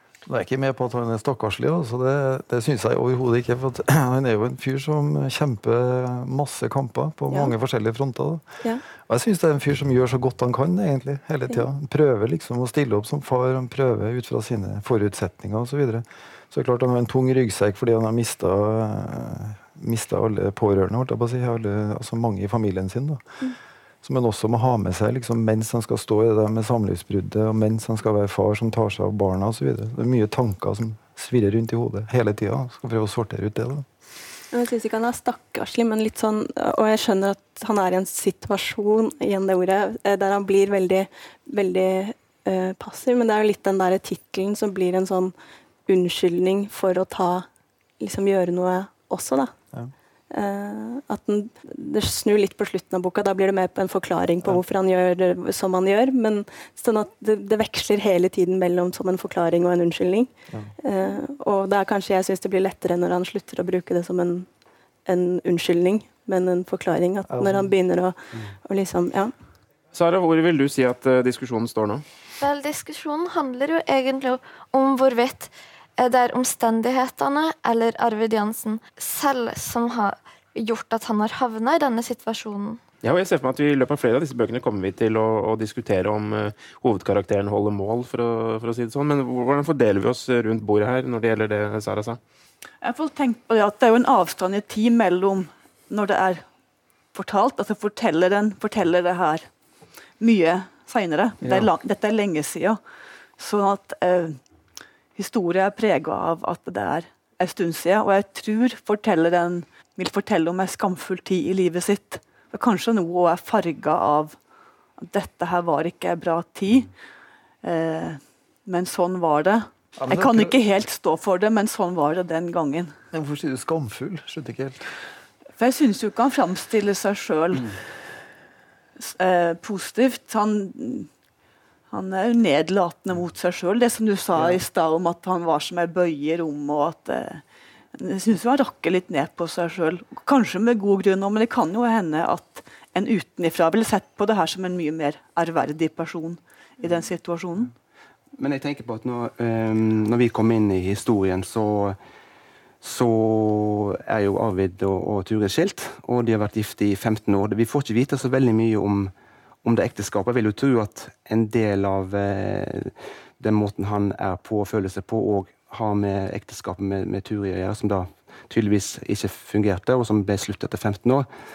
Jeg er ikke med på at han er stakkarslig. Altså det det syns jeg overhodet ikke. for Han er jo en fyr som kjemper masse kamper på ja. mange forskjellige fronter. Ja. Og jeg syns det er en fyr som gjør så godt han kan egentlig, hele tida. Prøver liksom å stille opp som far, han prøver ut fra sine forutsetninger osv. Så det er klart han har en tung ryggsekk fordi han har mista, mista alle pårørende, holdt jeg på å si. Alle, altså mange i familien sin. da. Mm. Som han også må ha med seg liksom, mens han skal stå i det der med samlivsbruddet, og mens han skal være far som tar seg av barna osv. Det er mye tanker som svirrer rundt i hodet hele tida. Skal prøve å sortere ut det. da. Jeg syns ikke han er stakkarslig, men litt sånn Og jeg skjønner at han er i en situasjon, igjen det ordet, eh, der han blir veldig, veldig uh, passiv. Men det er jo litt den derre tittelen som blir en sånn unnskyldning for å ta Liksom gjøre noe også, da. Ja. Uh, at den, Det snur litt på slutten av boka. Da blir det mer på en forklaring på ja. hvorfor han gjør det som han gjør. Men sånn at det, det, veksler hele tiden mellom som en forklaring og en unnskyldning. Ja. Uh, og det er kanskje jeg syns det blir lettere når han slutter å bruke det som en, en unnskyldning, men en forklaring. At når han begynner å, mm. å liksom Ja. Sara, hvor vil du si at uh, diskusjonen står nå? Vel, diskusjonen handler jo egentlig om hvorvidt det er omstendighetene eller Arvid Jansen selv som har gjort at han har havna i denne situasjonen. Ja, og jeg ser for meg at vi I løpet av flere av disse bøkene kommer vi til å, å diskutere om uh, hovedkarakteren holder mål, for å, for å, si det sånn. Men hvordan fordeler vi oss rundt bordet her når det gjelder det Sara sa? Jeg får tenke på det at det er jo en avstand i tid mellom når det er fortalt, altså fortelleren forteller det her mye seinere. Ja. Det dette er lenge siden. Sånn at eh, historie er prega av at det er en stund siden. Og jeg tror fortelleren vil fortelle om en skamfull tid i livet sitt. For kanskje noe er farga av at dette her var ikke en bra tid. Eh, men sånn var det. Jeg kan ikke helt stå for det, men sånn var det den gangen. Men Hvorfor sier du skamfull? Skjønte ikke helt. For jeg syns jo ikke han framstiller seg sjøl mm eh, positivt. Han, han er jo nedlatende mot seg sjøl. Det som du sa ja. i stad om at han var som ei bøye i rommet. og at eh, Jeg syns han rakker litt ned på seg sjøl. Kanskje med god grunn, men det kan jo hende at en utenifra ville sett på det her som en mye mer ærverdig person i den situasjonen. Men jeg tenker på at når, um, når vi kom inn i historien, så så er jo Arvid og, og Ture skilt, og de har vært gift i 15 år. Vi får ikke vite så veldig mye om, om det ekteskapet. Vil jo tro at en del av eh, den måten han er på og føler seg på, og har med ekteskapet med, med Turi å gjøre, som da tydeligvis ikke fungerte, og som ble slutt etter 15 år.